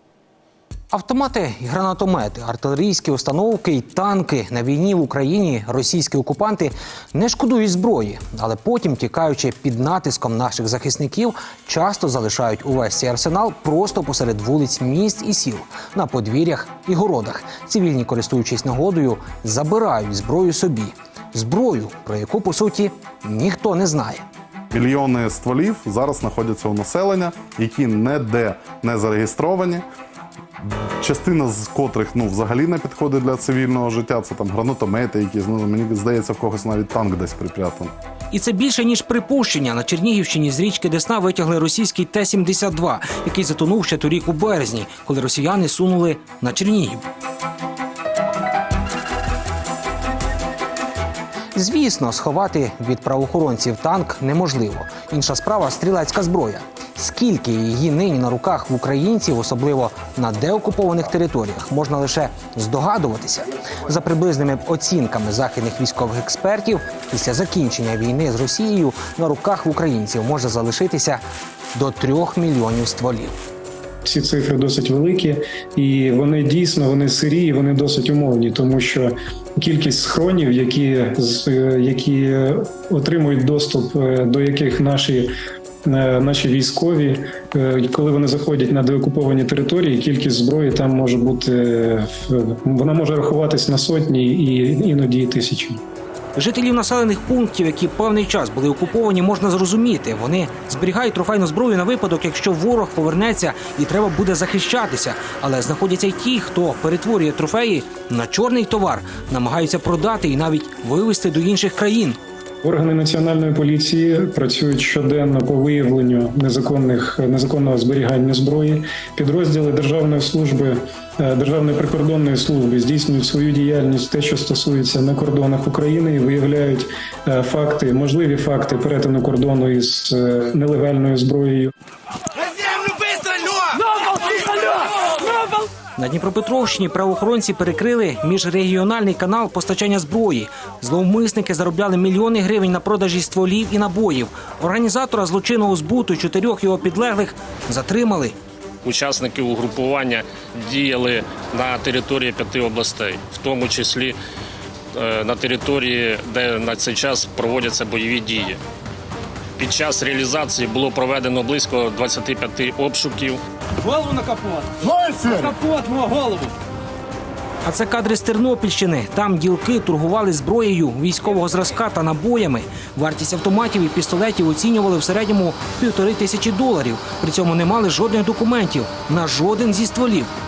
Автомати і гранатомети, артилерійські установки і танки на війні в Україні російські окупанти не шкодують зброї, але потім, тікаючи під натиском наших захисників, часто залишають увесь цей арсенал просто посеред вулиць міст і сіл, на подвір'ях і городах. Цивільні, користуючись нагодою, забирають зброю собі. Зброю, про яку по суті ніхто не знає. Мільйони стволів зараз знаходяться у населення, які ніде не зареєстровані. Частина з котрих ну, взагалі не підходить для цивільного життя. Це там гранатомети, якісь ну, мені здається, в когось навіть танк десь припрятаний. І це більше ніж припущення. На Чернігівщині з річки Десна витягли російський Т-72, який затонув ще торік у березні, коли росіяни сунули на Чернігів. Звісно, сховати від правоохоронців танк неможливо. Інша справа стрілецька зброя. Скільки її нині на руках в українців, особливо на деокупованих територіях, можна лише здогадуватися. За приблизними оцінками західних військових експертів, після закінчення війни з Росією на руках українців може залишитися до трьох мільйонів стволів. Ці цифри досить великі, і вони дійсно вони сирі, вони досить умовні, тому що кількість схронів, які е, які отримують доступ, е, до яких наші е, Наші військові, е, коли вони заходять на деокуповані території, кількість зброї там може бути е, вона може рахуватись на сотні і іноді тисячі. Жителів населених пунктів, які певний час були окуповані, можна зрозуміти. Вони зберігають трофейну зброю на випадок, якщо ворог повернеться і треба буде захищатися. Але знаходяться й ті, хто перетворює трофеї на чорний товар, намагаються продати і навіть вивезти до інших країн. Органи національної поліції працюють щоденно по виявленню незаконних незаконного зберігання зброї. Підрозділи Державної служби е, Державної прикордонної служби здійснюють свою діяльність, те, що стосується на кордонах України, і виявляють е, факти, можливі факти перетину кордону із е, нелегальною зброєю. На Дніпропетровщині правоохоронці перекрили міжрегіональний канал постачання зброї. Зловмисники заробляли мільйони гривень на продажі стволів і набоїв. Організатора злочинного збуту чотирьох його підлеглих затримали. Учасники угрупування діяли на території п'яти областей, в тому числі е, на території, де на цей час проводяться бойові дії. Під час реалізації було проведено близько 25 обшуків. Голову на капот! На капот, мою голову! А це кадри з Тернопільщини. Там ділки торгували зброєю військового зразка та набоями. Вартість автоматів і пістолетів оцінювали в середньому півтори тисячі доларів. При цьому не мали жодних документів на жоден зі стволів.